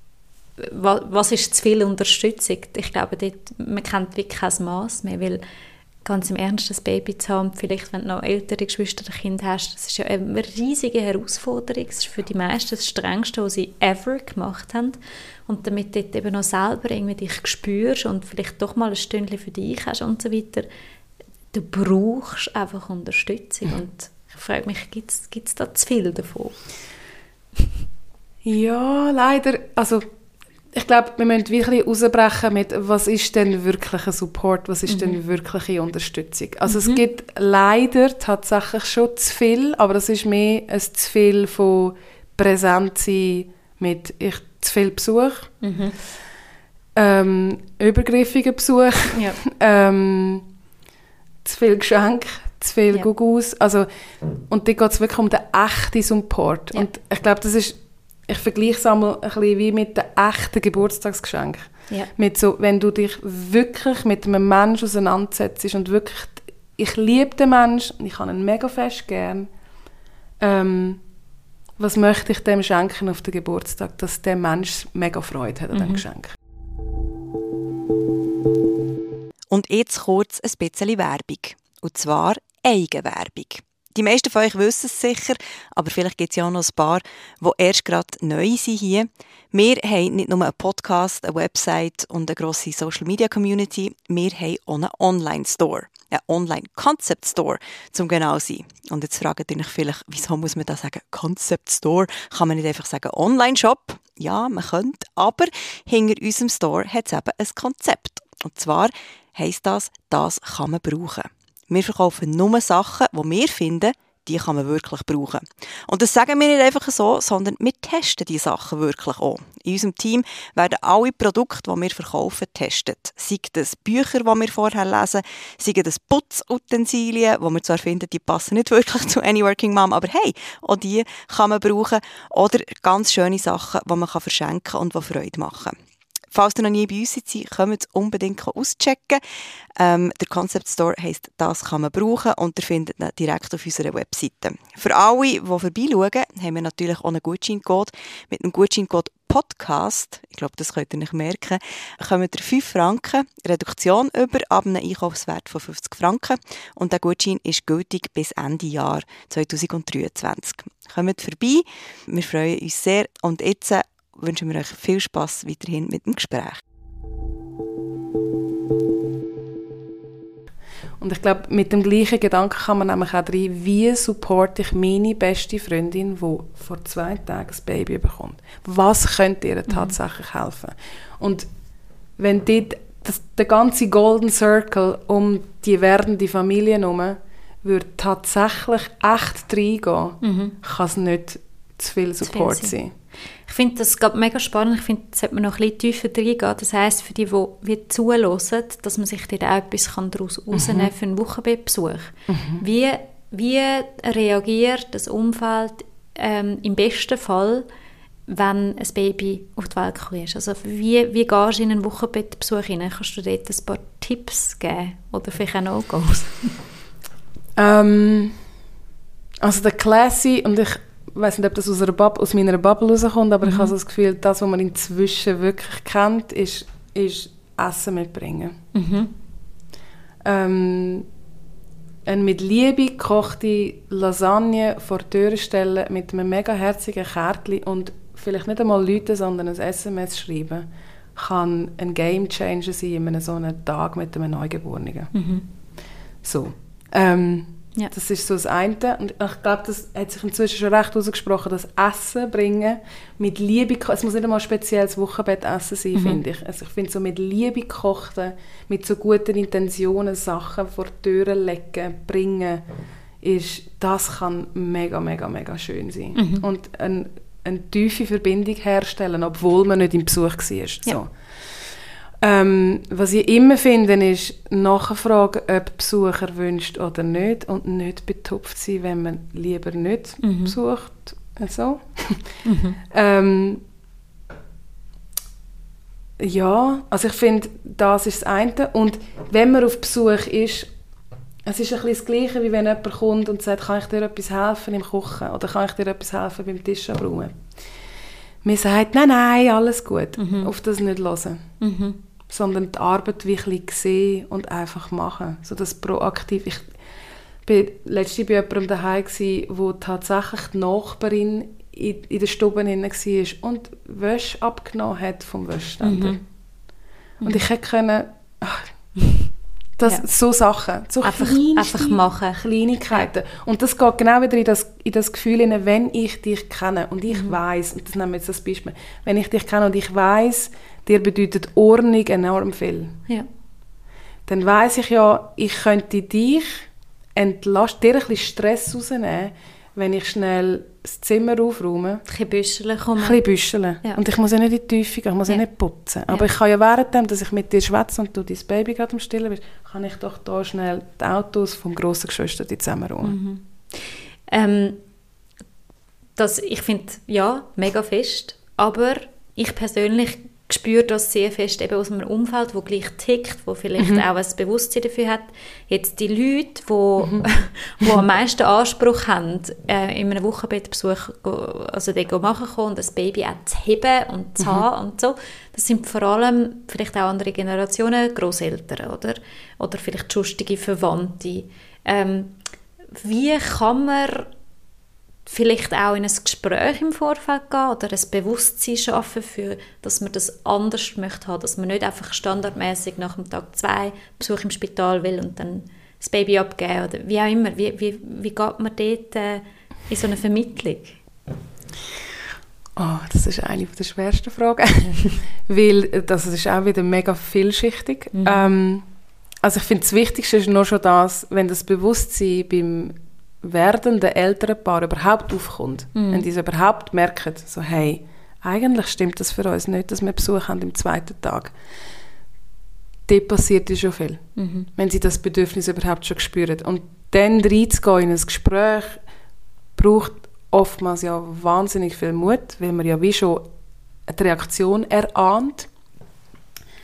wa- was ist zu viel Unterstützung? Ich glaube, dort, man kennt wirklich kein Maß mehr, weil ganz im Ernst, das Baby zu haben, vielleicht wenn du noch ältere Geschwister oder Kind hast, das ist ja eine riesige Herausforderung. Das ist für die meisten das Strengste, was sie ever gemacht haben. Und damit du dort eben noch selber irgendwie dich spürst und vielleicht doch mal ein Stündchen für dich hast und so weiter, du brauchst einfach Unterstützung. Und ich frage mich, gibt es da zu viel davon? Ja, leider. Also, ich glaube, wir müssen wirklich rausbrechen mit, was ist denn wirklicher Support, was ist denn wirkliche Unterstützung. Also es gibt leider tatsächlich schon zu viel, aber das ist mehr ein zu viel von präsent sein mit ich, zu viel Besuch, ähm, übergriffiger Besuch, Ja. ähm, zu viel Geschenk, zu viel Ja. Gugus. Also, und da geht es wirklich um den echten Support. Ja. Und ich glaube, das ist ich vergleiche es einmal ein bisschen wie mit den echten Geburtstagsgeschenken. Ja. Mit so, wenn du dich wirklich mit einem Menschen auseinandersetzt und wirklich, ich liebe den Menschen und ich habe ihn mega fest gern. Ähm, was möchte ich dem schenken auf den Geburtstag, dass der Mensch mega Freude hat an dem Geschenk. Und jetzt kurz ein bisschen Werbung. Und zwar Eigenwerbung. Die meisten von euch wissen es sicher, aber vielleicht gibt es ja auch noch ein paar, die erst gerade neu sind hier. Wir haben nicht nur einen Podcast, eine Website und eine grosse Social-Media-Community, wir haben auch einen Online-Store. Einen Online-Concept-Store, zum genau sein. Und jetzt fragt ihr euch vielleicht, wieso muss man da sagen Concept-Store? Kann man nicht einfach sagen Online-Shop? Ja, man könnte, aber hinter unserem Store hat es eben ein Konzept. Und zwar heisst das, das kann man brauchen. Wir verkaufen nur Sachen, die wir finden, die kann man wirklich brauchen. Und das sagen wir nicht einfach so, sondern wir testen die Sachen wirklich auch. In unserem Team werden alle Produkte, die wir verkaufen, getestet. Sei das Bücher, die wir vorher lesen, sei das Putzutensilien, die wir zwar finden, die passen nicht wirklich zu Any Working Mom, aber hey, auch die kann man brauchen. Oder ganz schöne Sachen, die man verschenken kann und die Freude machen. Falls ihr noch nie bei uns seid, kommt unbedingt auschecken. Ähm, der Concept Store heisst «Das kann man brauchen» und ihr findet ihn direkt auf unserer Webseite. Für alle, die vorbeischauen, haben wir natürlich auch einen Gutscheincode. Mit dem Gutscheincode Podcast, ich glaube, das könnt ihr nicht merken, kommt ihr 5 Franken Reduktion über ab einem Einkaufswert von 50 Franken und der Gutschein ist gültig bis Ende Jahr 2023. Kommt vorbei, wir freuen uns sehr und jetzt wünschen wir euch viel Spaß weiterhin mit dem Gespräch. Und ich glaube, mit dem gleichen Gedanken kann man nämlich auch rein, wie supporte ich meine beste Freundin, die vor zwei Tagen ein Baby bekommt. Was könnte ihr tatsächlich helfen? Und wenn dort das, der ganze Golden Circle um die werdende Familie herum würde tatsächlich echt reingehen, kann es nicht zu viel Support sein. sein. Ich finde das gerade mega spannend. Ich finde, da sollte man noch ein bisschen tiefer reingehen. Das heisst, für die, die wie zuhören, dass man sich dort auch etwas kann daraus Mhm. rausnehmen für einen Wochenbettbesuch. Wie, wie reagiert das Umfeld ähm, im besten Fall, wenn ein Baby auf die Welt ist? Also wie, wie gehst du in einen Wochenbettbesuch rein? Kannst du dort ein paar Tipps geben? Oder vielleicht auch No-Gos? Ähm, also der Classy, und ich weiß nicht, ob das aus, einer Bub aus meiner Bubble rauskommt, aber ich habe so das Gefühl, das, was man inzwischen wirklich kennt, ist, ist Essen mitbringen. Ähm, eine mit Liebe gekochte Lasagne vor die Tür stellen mit einem mega herzigen Kärtchen und vielleicht nicht einmal Leute, sondern ein SMS schreiben, kann ein Game Changer sein in einem so einem Tag mit einem Neugeborenen. So. Ähm, Ja. Das ist so das eine. Und ich glaube, das hat sich inzwischen schon recht ausgesprochen, das Essen bringen mit Liebe, es muss nicht einmal spezielles Wochenbettessen sein, finde ich. Also ich finde so mit Liebe kochen, mit so guten Intentionen Sachen vor die Türen legen, bringen, ist, das kann mega, mega, mega schön sein. Und ein, eine tiefe Verbindung herstellen, obwohl man nicht im Besuch war. So. Ja. Ähm, was ich immer finde, ist nachfragen, ob Besucher wünscht oder nicht und nicht betupft sein, wenn man lieber nicht besucht. Also. ähm, ja, also ich finde, das ist das eine. Und wenn man auf Besuch ist, es ist ein bisschen das Gleiche, wie wenn jemand kommt und sagt, kann ich dir etwas helfen im Kochen oder kann ich dir etwas helfen beim Tisch abräumen. Man sagt, nein, nein, alles gut. Auf das nicht hören. Sondern die Arbeit wirklich sehen und einfach machen. So das proaktiv. Ich war letztens bei jemandem daheim, wo tatsächlich die Nachbarin in, in der Stube drin war und Wäsche abgenommen hat vom Wäschständer. Und ich hätte können, ach, das, Ja. so Sachen, so Einfach- einfach machen. Kleinigkeiten. Und das geht genau wieder in das, in das Gefühl hinein, wenn ich dich kenne und ich weiß, und das nehmen wir jetzt als Beispiel, wenn ich dich kenne und ich weiß, dir bedeutet Ordnung enorm viel, Ja. dann weiß ich ja, ich könnte dich entlasten, dir ein bisschen Stress rausnehmen, wenn ich schnell das Zimmer aufräume, Ein bisschen Büscheln kommen. ein bisschen büscheln. Ja. Und ich muss ja nicht in die Tiefe gehen, ich muss ja, Ja. nicht putzen. Aber Ja. ich kann ja während dass ich mit dir schwätze und du dein Baby gerade am Stillen bist, kann ich doch da schnell die Autos vom grossen Geschwister zusammenräumen. Ähm, das, ich finde, ja, mega fest, aber ich persönlich spüre das sehr fest eben aus einem Umfeld, wo gleich tickt, wo vielleicht mhm. auch ein Bewusstsein dafür hat. Jetzt die Leute, wo, mhm. wo am meisten Anspruch haben, äh, in einem Wochenbettbesuch also den machen können und das Baby auch zu heben und zu mhm. haben und so, das sind vor allem vielleicht auch andere Generationen, Großeltern oder oder vielleicht schustige Verwandte. Ähm, wie kann man vielleicht auch in ein Gespräch im Vorfeld gehen oder ein Bewusstsein schaffen, für, dass man das anders möchte haben, dass man nicht einfach standardmäßig nach dem Tag zwei Besuch im Spital will und dann das Baby abgeben oder wie auch immer. Wie, wie, wie geht man dort äh, in so eine Vermittlung? Oh, das ist eine der schwersten Fragen, weil das ist auch wieder mega vielschichtig. Mhm. Ähm, also ich finde, das Wichtigste ist nur schon das, wenn das Bewusstsein beim werdenden Elternpaar überhaupt aufkommt, mhm. wenn die es überhaupt merken, so hey, eigentlich stimmt das für uns nicht, dass wir Besuch haben im zweiten Tag. Dort passiert ja schon viel, mhm. wenn sie das Bedürfnis überhaupt schon spüren. Und dann reinzugehen in ein Gespräch, braucht oftmals ja wahnsinnig viel Mut, weil man ja wie schon eine Reaktion erahnt.